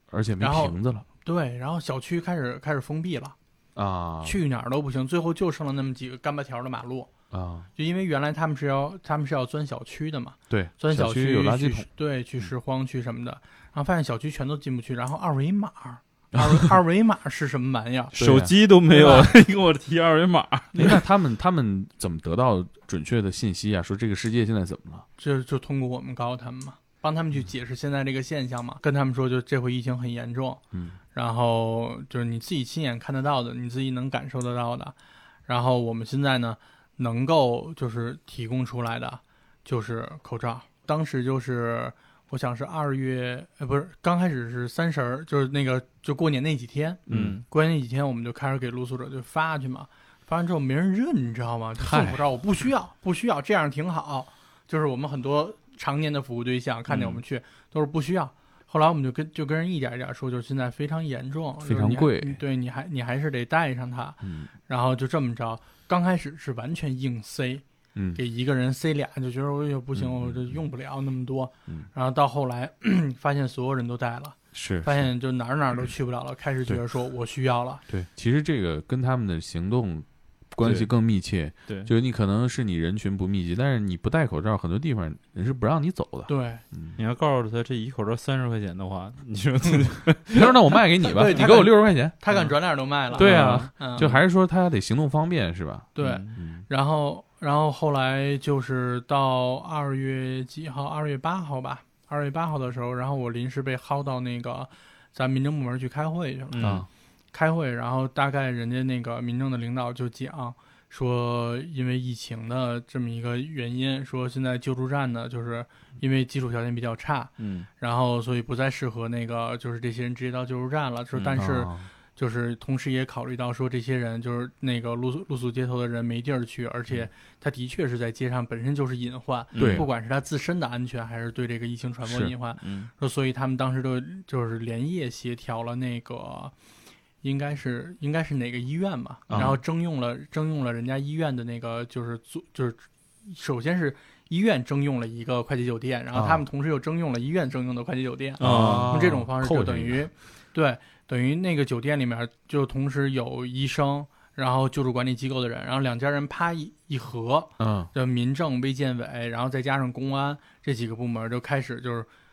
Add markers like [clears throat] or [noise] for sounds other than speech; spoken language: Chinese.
而且没然后瓶子了对，然后小区开始开始封闭了，啊去哪儿都不行，最后就剩了那么几个干巴条的马路。啊！就因为原来他们是要他们是要钻小区的嘛，对，钻小区有垃圾去桶，嗯对，去拾荒去什么的，然后发现小区全都进不去，然后二维码，二 [laughs] 维二维码是什么玩意儿？对啊手机都没有， [laughs] 你给我提二维码，哎那他们他们怎么得到准确的信息啊？说这个世界现在怎么了？就就通过我们告诉他们嘛，帮他们去解释现在这个现象嘛，跟他们说就这回疫情很严重，嗯，然后就是你自己亲眼看得到的，你自己能感受得到的，然后我们现在呢能够就是提供出来的就是口罩，当时就是。我想是二月，呃，不是，刚开始是三十儿，就是那个就过年那几天，嗯过年那几天我们就开始给露宿者就发去嘛，发完之后没人认，你知道吗？就送嗨口罩，我不需要，不需要，嗯这样挺好。就是我们很多常年的服务对象看见我们去、都是不需要，后来我们就跟就跟人一点一点说，就是现在非常严重，就是非常你还贵嗯对，你还你还是得带上它，嗯然后就这么着。刚开始是完全硬塞，嗯给一个人塞俩，就觉得我也不行，嗯我这用不了那么多。嗯然后到后来 [clears throat] 发现所有人都带了，是发现就哪儿哪儿都去不了了，开始觉得说我需要了。对，其实这个跟他们的行动关系对更密切。对就是你可能是你人群不密集，但是你不戴口罩，很多地方人是不让你走的。对，嗯，你要告诉他这一口罩三十块钱的话，你说他说那我卖给你吧，对你他给我敢六十块钱。他敢转脸都卖了。嗯对啊，嗯，就还是说他得行动方便是吧？对。嗯然后，然后后来就是到二月几号，二月八号吧，二月八号的时候，然后我临时被薅到那个咱民政部门去开会去了。嗯啊，开会，然后大概人家那个民政的领导就讲说，因为疫情的这么一个原因，说现在救助站呢，就是因为基础条件比较差，嗯然后所以不再适合那个就是这些人直接到救助站了。说嗯但是啊就是同时也考虑到说这些人就是那个露宿露宿街头的人没地儿去，而且他的确是在街上本身就是隐患，嗯对不管是他自身的安全还是对这个疫情传播是隐患，嗯说所以他们当时都就是连夜协调了那个，应该是应该是哪个医院吧，啊然后征用了征用了人家医院的那个就是租就是，首先是医院征用了一个快捷酒店，然后啊他们同时又征用了医院征用的快捷酒店，啊用这种方式扣就着等一于个对等于那个酒店里面就同时有医生。然后救助管理机构的人，然后两家人啪一一合，嗯的民政、卫健委，然后再加上公安这几个部门，就开始就是